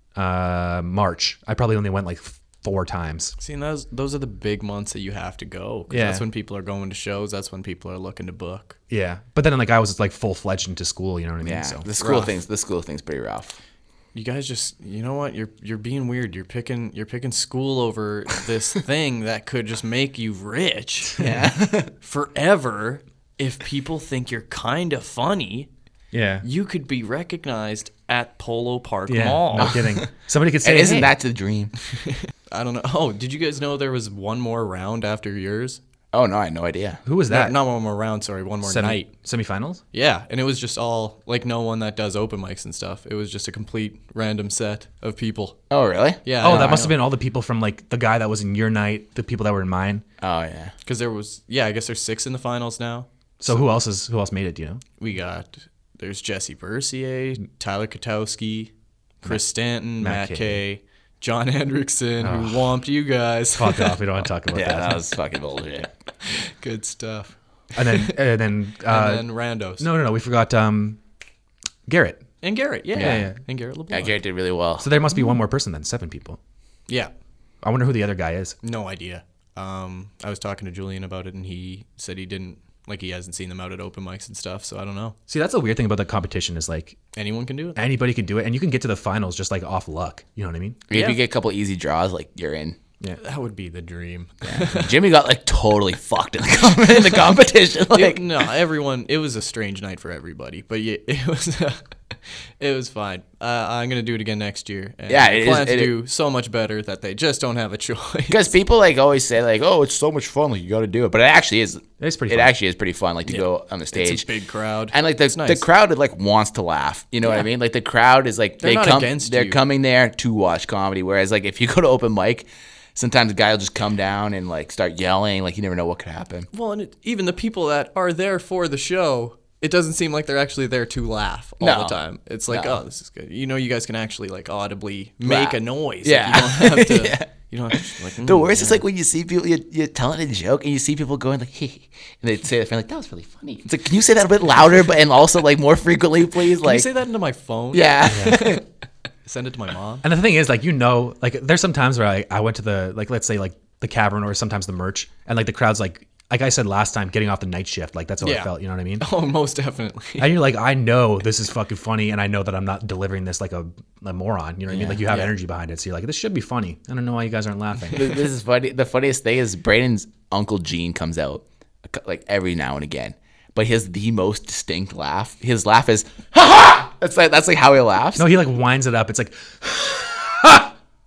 uh, March, I probably only went like four times. See, and those those are the big months that you have to go. 'cause Yeah. That's when people are going to shows. That's when people are looking to book. Yeah, but then like I was like full fledged into school. You know what I mean? Yeah, So the school things the school things pretty rough. You guys just, you know what? You're you're being weird. You're picking you're picking school over this thing that could just make you rich forever. If people think you're kind of funny, yeah, you could be recognized at Polo Park yeah. Mall. No kidding. Somebody could say, And isn't "Hey." that the dream? I don't know. Oh, did you guys know there was one more round after yours? Oh no, I had no idea. who was that?" Not one more round. Sorry, one more Semi- night. semifinals. Yeah, and it was just all like no one that does open mics and stuff. It was just a complete random set of people. Oh really? Yeah. Oh, that must have been all the people from like the guy that was in your night, the people that were in mine. Oh yeah. because there was yeah. I guess there's six in the finals now. So, who else is who else made it? Do you know? We got there's Jesse Bercier, Tyler Katowski, Chris Stanton, Matt Matt, Kay. Kay, John Hendrickson, who whomped you guys. Fuck off. We don't want to talk about Yeah, that. that was fucking bullshit. Good stuff. And then and then uh, And then Randos. No, no, no. We forgot um, Garrett. And Garrett. Yeah. Yeah, yeah. And Garrett Yeah, LeBlanc. Garrett did really well. So there must be one more person then. Seven people. yeah. I wonder who the other guy is. No idea. Um, I was talking to Julian about it, and he said he didn't like he hasn't seen them out at open mics and stuff. So I don't know. See, that's the weird thing about the competition is like Anyone can do it. anybody can do it, and you can get to the finals just like off luck. You know what I mean? If Yeah. you get a couple easy draws, like you're in. That would be the dream. Jimmy got like totally fucked in the, com- in the competition. Like, no, everyone. It was a strange night for everybody, but yeah, it was. it was fine. Uh, I'm gonna do it again next year. And Yeah, I it plan is- to it- do so much better that they just don't have a choice. Because people like always say like, "Oh, it's so much fun! Like you got to do it," but it actually is. It's pretty It fun. actually is pretty fun. Like to go on the stage, It's a big crowd. and like the It's nice. the crowd like wants to laugh. You know what I mean? Like the crowd is like They're they not come, against they're you. coming there to watch comedy. Whereas like if you go to open mic, sometimes a guy will just come down and like start yelling. Like you never know what could happen. well, and it, even the people that are there for the show. It doesn't seem like they're actually there to laugh all No. the time. It's like, No. oh, this is good. You know, you guys can actually like audibly make Laugh. a noise. Like, Yeah. you don't have to. You don't have to. just, Like, The mm, worst is like when you see people, you, you're telling a joke and you see people going like, hey, and they say to their friend like, that was really funny. It's like, can you say that a bit louder, but and also like more frequently, please? Can you like, say that into my phone? yeah. Send it to my mom. And the thing is, like you know, like there's some times where I, I went to the like let's say like the cavern or sometimes the merch, and like the crowd's like like I said last time, getting off the night shift, like that's how I Yeah. felt. You know what I mean? Oh, most definitely. And you're like, I know this is fucking funny, and I know that I'm not delivering this like a, a moron. You know what I mean? Like you have energy behind it, so you're like, this should be funny. I don't know why you guys aren't laughing. Th- this is funny. The funniest thing is Braden's uncle Gene comes out a cou- like every now and again, but he has the most distinct laugh. His laugh is ha ha. That's like that's like how he laughs. No, he like winds it up. It's like,